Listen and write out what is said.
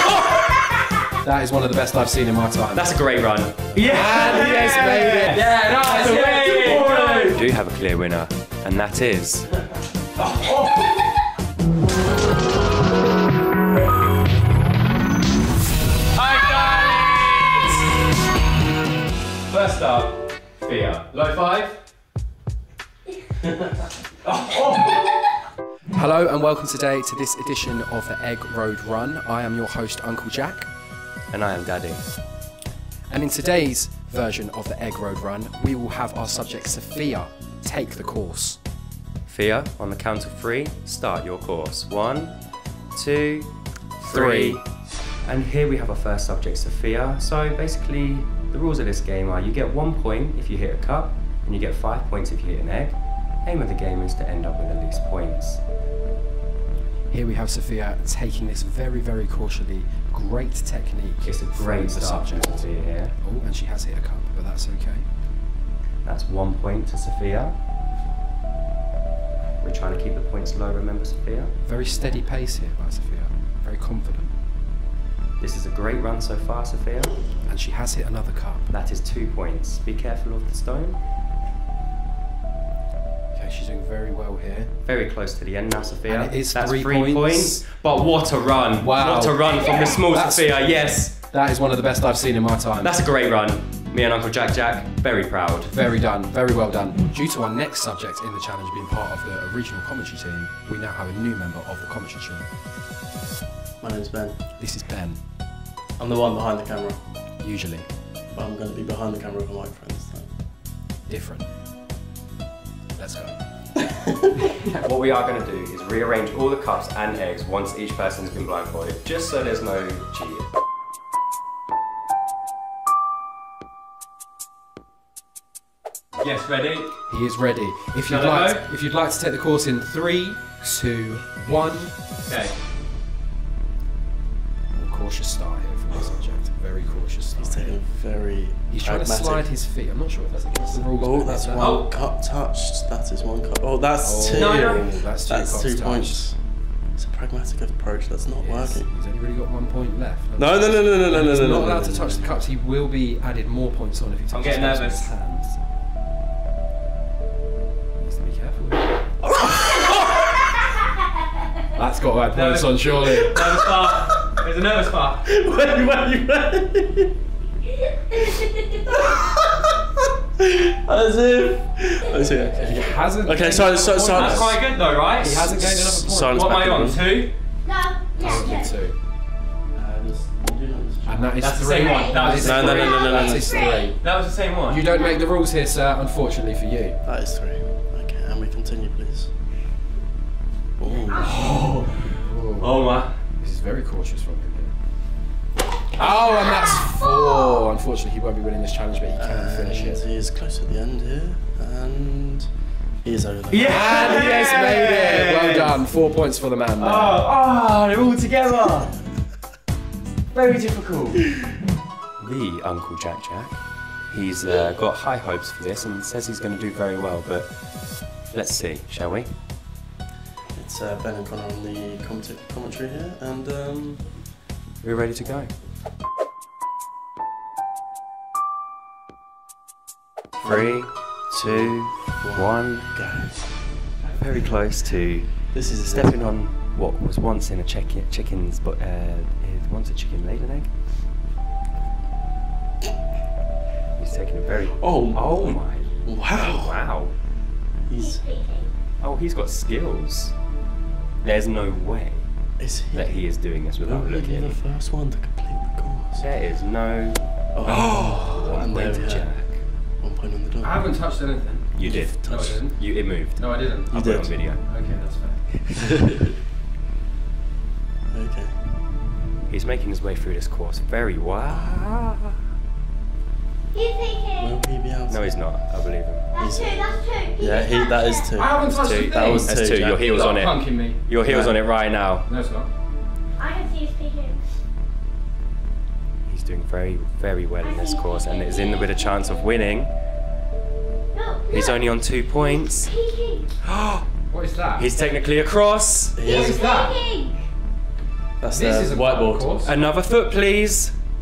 That is one of the best I've seen in my time. That's a great run. Yeah! And he has made it. Yeah, nice! Yay! We do have a clear winner, and that is... Hi, darlings! First up, Thea. Low five? Hello and welcome today to this edition of the Egg Road Run. I am your host, Uncle Jack. And I am Daddy. And in today's version of the Egg Road Run, we will have our subject Sophia take the course. Thea, on the count of three, start your course. One, two, three. And here we have our first subject, Sophia. So basically, the rules of this game are you get one point if you hit a cup, and you get five points if you hit an egg. Aim of the game is to end up with the least points. Here we have Sophia taking this very, very cautiously. Great technique. It's a great the start subject. Sophia here. Oh, and she has hit a cup, but that's okay. That's one point to Sophia. We're trying to keep the points low, remember, Sophia? Very steady pace here by Sophia. Very confident. This is a great run so far, Sophia. And she has hit another cup. That is two points. Be careful of the stone. Okay, doing very well here. Very close to the end now, Sophia. And it is That's three three, points. points. But what a run! Wow. What a run from the small That's- Sophia. Yes, That is one of the best I've seen in my time. that's a great run. Me and Uncle Jack Jack, very proud. Very done, very well done. Due to our next subject in the challenge being part of the original commentary team, we now have a new member of the commentary team. My name's Ben. This is Ben, I'm the one behind the camera, usually but I'm going to be behind the camera with a microphone this time. different. Let's go. What we are going to do is rearrange all the cups and eggs once each person has been blindfolded, just so there's no cheating. Yes, ready? He is ready. If you'd Shall I like, go? if you'd like to take the course in three, two, one. Okay. Cautious start here from the subject. Very cautious He's taking very He's trying to pragmatic- slide his feet. I'm not sure if that's against the rules. Oh, that's that- one Oh. cup touched. That is one cup. Oh, that's Oh, two. No, no. That's two, That's two points. It's a pragmatic approach. That's not Yes, working. He's only really got one point left. No, no, no, no, no, no, He's no, not allowed to touch the cups. He will be added more points on if he touches I'm getting nervous. hands. Be careful. That's got right points on, surely. Nervous. There's a nervous part. Wait, wait, wait. As if. As He hasn't. Okay, gained so- so- so- That's quite good though, right? He hasn't gained another point. Silence What am I back on? Two? No, Hasn't yeah, yeah. two. Uh, this- you do know this. And that is That's the three. same one. That was is the No, no, three. no, no, no, no, That no. is three. That was the same one. You don't make the rules here, sir, unfortunately for you. That is three. Okay, and we continue, please. Oh. Oh my. This is very cautious from him here. Oh, and that's four. Unfortunately, he won't be winning this challenge, but he can finish it. he is close at the end here, and he is over. Yeah! And he has made it. Well done. Four points for the man there. Oh, oh, they're all together. Very difficult. The Uncle Jack Jack. He's uh, got high hopes for this and says he's going to do very well, but let's see, shall we? It's uh, Ben and Connor on the comment- commentary here, and um, We're ready to go. Three, two, one. go. Very close to This is stepping on what was once in a chicken, chicken's, but uh, it- once a chicken laid an egg. He's taking a very. Oh, Oh my! Wow. Wow! He's Oh, he's got skills. There's no way is he? that he is doing this Will without he be looking. the first one to complete the course? There is no. Oh, One and there point we to have Jack. one point on the dot. I haven't touched anything. You did. You've No, I didn't. You it moved. No, I didn't. I'll You put it on did. video. Okay, that's fair. Okay. He's making his way through this course very well. He's peeking. Will he be able? No, he's not. I believe him. That's two, that's two. Yeah, he, that is two. I haven't touched two. That thing. was That's two. two. Your heel's Stop on it. me. Your heel's No. on it right now. No, it's not. I can see he's peeking. He's doing very, very well in this course and is in with a chance of winning. No, He's only on two points. What is that? He's technically across. He What is. is that? That's This the is a whiteboard. Another foot, please.